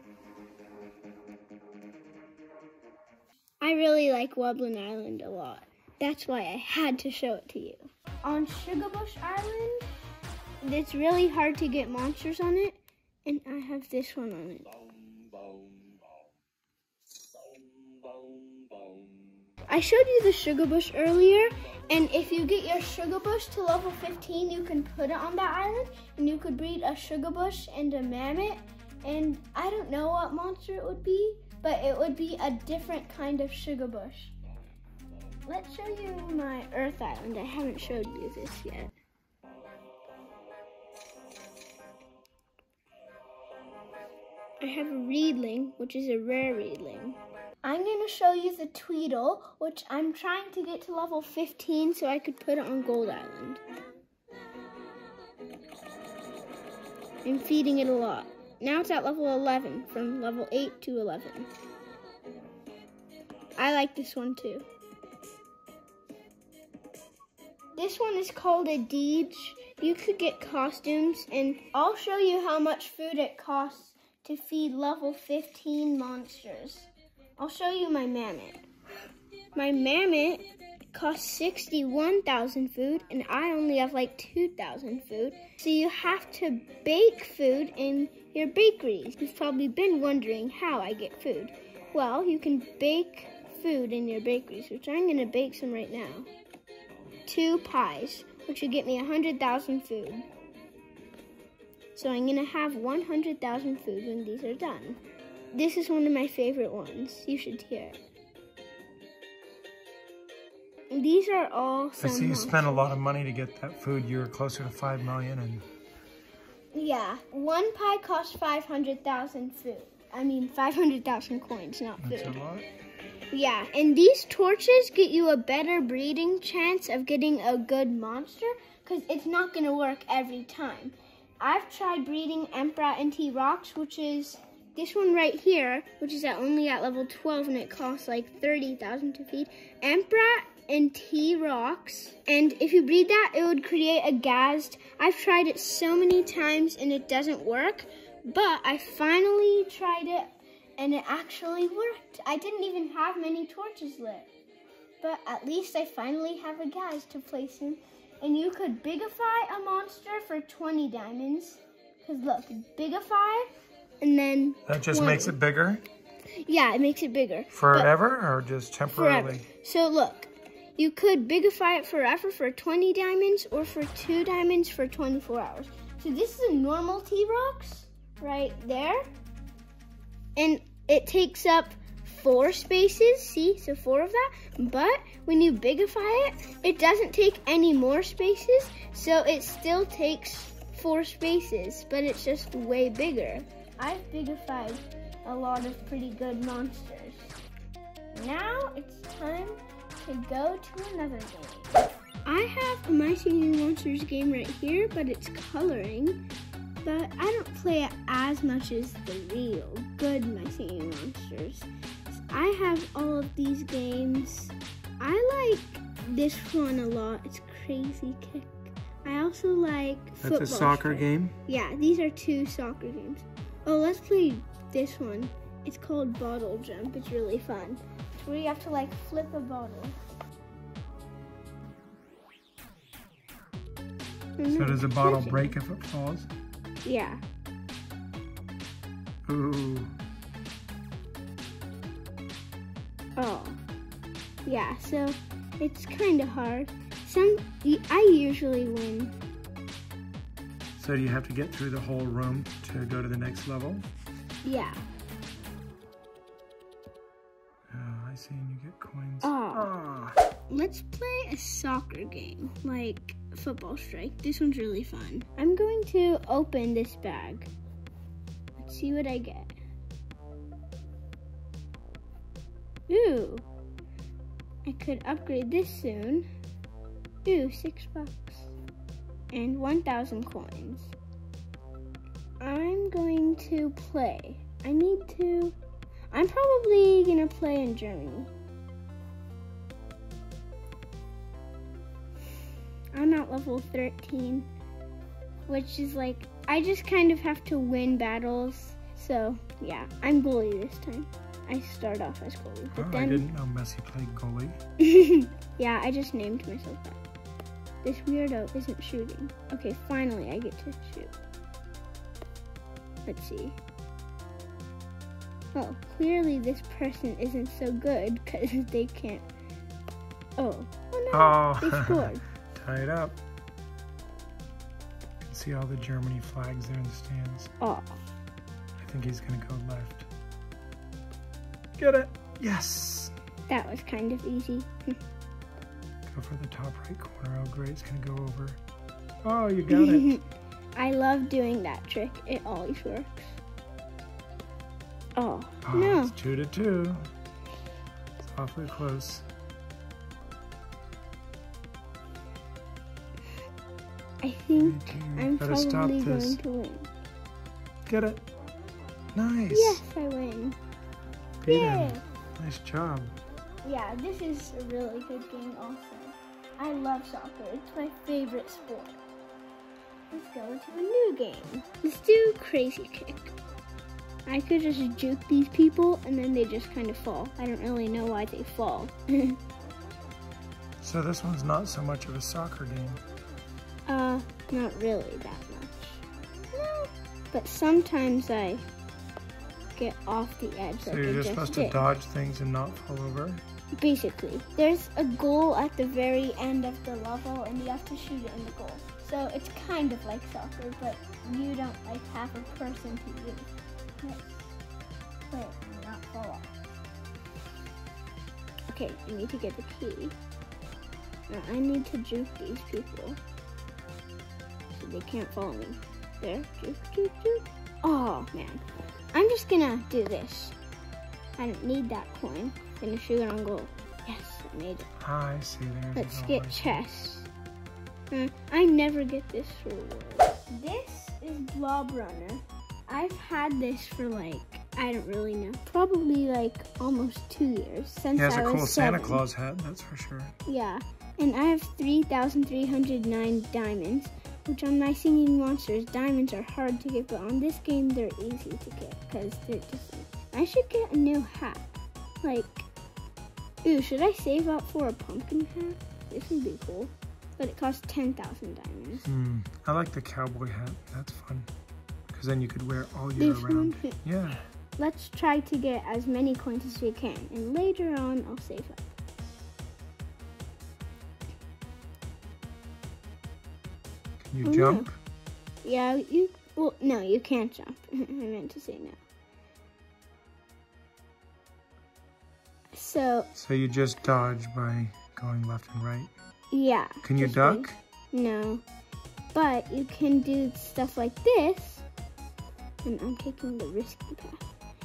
I really like Wublin Island a lot. That's why I had to show it to you. On Shugabush Island, it's really hard to get monsters on it, and I have this one on it. I showed you the Shugabush earlier, and if you get your Shugabush to level 15, you can put it on that island, and you could breed a Shugabush and a mammoth, and I don't know what monster it would be, but it would be a different kind of Shugabush. Let's show you my Earth Island. I haven't showed you this yet. I have a Reedling, which is a rare Reedling. I'm going to show you the Tweedle, which I'm trying to get to level 15 so I could put it on Gold Island. I'm feeding it a lot. Now it's at level 11, from level 8 to 11. I like this one too. This one is called a Deedge. You could get costumes, and I'll show you how much food it costs to feed level 15 monsters. I'll show you my mammoth. My mammoth costs 61,000 food and I only have like 2,000 food. So you have to bake food in your bakeries. You've probably been wondering how I get food. Well, you can bake food in your bakeries, which I'm gonna bake some right now. Two pies, which will get me 100,000 food. So I'm gonna have 100,000 food when these are done. This is one of my favorite ones. You should hear it. These are all I see you spent a lot of money to get that food. You were closer to five million and Yeah. One pie costs five hundred thousand food. I mean five hundred thousand coins, not food. That's a lot. Yeah, and these torches get you a better breeding chance of getting a good monster because it's not going to work every time. I've tried breeding Emperor and T-Rox, which is this one right here, which is at only at level 12 and it costs like 30,000 to feed. Emperor and T-Rox. And if you breed that, it would create a Ghazt. I've tried it so many times and it doesn't work, but I finally tried it and it actually worked. I didn't even have many torches lit. But at least I finally have a Ghazt to place in. And you could bigify a monster for 20 diamonds. Because look, bigify and then that just 20. makes it bigger. Yeah, it makes it bigger. Forever or just temporarily? Forever. So look, you could bigify it forever for 20 diamonds or for two diamonds for 24 hours. So this is a normal T-Rox right there. And it takes up four spaces, see, so four of that. But when you bigify it, it doesn't take any more spaces, so it still takes four spaces, but it's just way bigger. I've bigified a lot of pretty good monsters. now it's time to go to another game. I have a My Singing Monsters game right here, but it's coloring. But I don't play it as much as the real good My Singing Monsters. I have all of these games. I like this one a lot. It's Crazy Kick. I also like That's a soccer Strike. game? Yeah, these are two soccer games. Oh, let's play this one. It's called Bottle Jump. It's really fun. It's where you have to like flip a bottle. So does the bottle break if it falls? Yeah. Ooh. Yeah, so it's kind of hard. Some I usually win. So do you have to get through the whole room to go to the next level? Yeah. Oh, I see, and you get coins. Oh. Ah. Let's play a soccer game, like Football Strike. This one's really fun. I'm going to open this bag. Let's see what I get. Ooh. I could upgrade this soon. Ooh, six bucks. And 1,000 coins. I'm going to play. I need to. I'm probably gonna play in Germany. I'm at level 13, which is like, I just kind of have to win battles. So, yeah, I'm bully this time. I start off as goalie, but Oh, I didn't know Messi played goalie. yeah, I just named myself that. This weirdo isn't shooting. Okay, finally I get to shoot. Let's see. Oh, clearly this person isn't so good because they can't. Oh, oh no, Oh, they scored. tie it up. You can see all the Germany flags there in the stands. Oh, I think he's gonna go left. Get it! Yes! that was kind of easy. Go for the top right corner. Oh, great, it's gonna go over. Oh, you got it. I love doing that trick. It always works. Oh, Oh, no. it's two to two. It's awfully close. I think I'm probably this. going to win. Get it. Nice. Yes, I win. Yay. Nice job. Yeah, this is a really good game also. I love soccer. It's my favorite sport. Let's go to a new game. Let's do Crazy Kick. I could just juke these people and then they just kind of fall. I don't really know why they fall. So this one's not so much of a soccer game. uh, not really that much. No. But sometimes I get off the edge So like you're just supposed did. to dodge things and not fall over. Basically, there's a goal at the very end of the level, and you have to shoot it in the goal. So it's kind of like soccer, but you don't like have a person to play it and not fall off. Okay, I need to get the key. Now I need to juke these people so they can't follow me. There, juke, juke, juke. Oh man, I'm just gonna do this. I don't need that coin. Gonna shoot it on goal. Yes, I made it. I see. There's Let's get chess. Hmm, I never get this reward. This is Blob Runner. I've had this for like I don't really know, probably like almost two years since I was He has a cool Santa seven. Claus hat, that's for sure. Yeah, and I have 3,309 diamonds, which on my singing monsters, diamonds are hard to get, but on this game, they're easy to get because they're different. I should get a new hat. Like, ooh, should I save up for a pumpkin hat? This would be cool. But it costs 10,000 diamonds. Hmm. I like the cowboy hat. That's fun. Because then you could wear all year This around. one? Yeah. Let's try to get as many coins as we can, and later on, I'll save up. You Oh, no. jump? Yeah, you, well, no, you can't jump. I meant to say no. So, So you just dodge by going left and right. yeah. Can you duck? no. But you can do stuff like this. And I'm taking the risky path.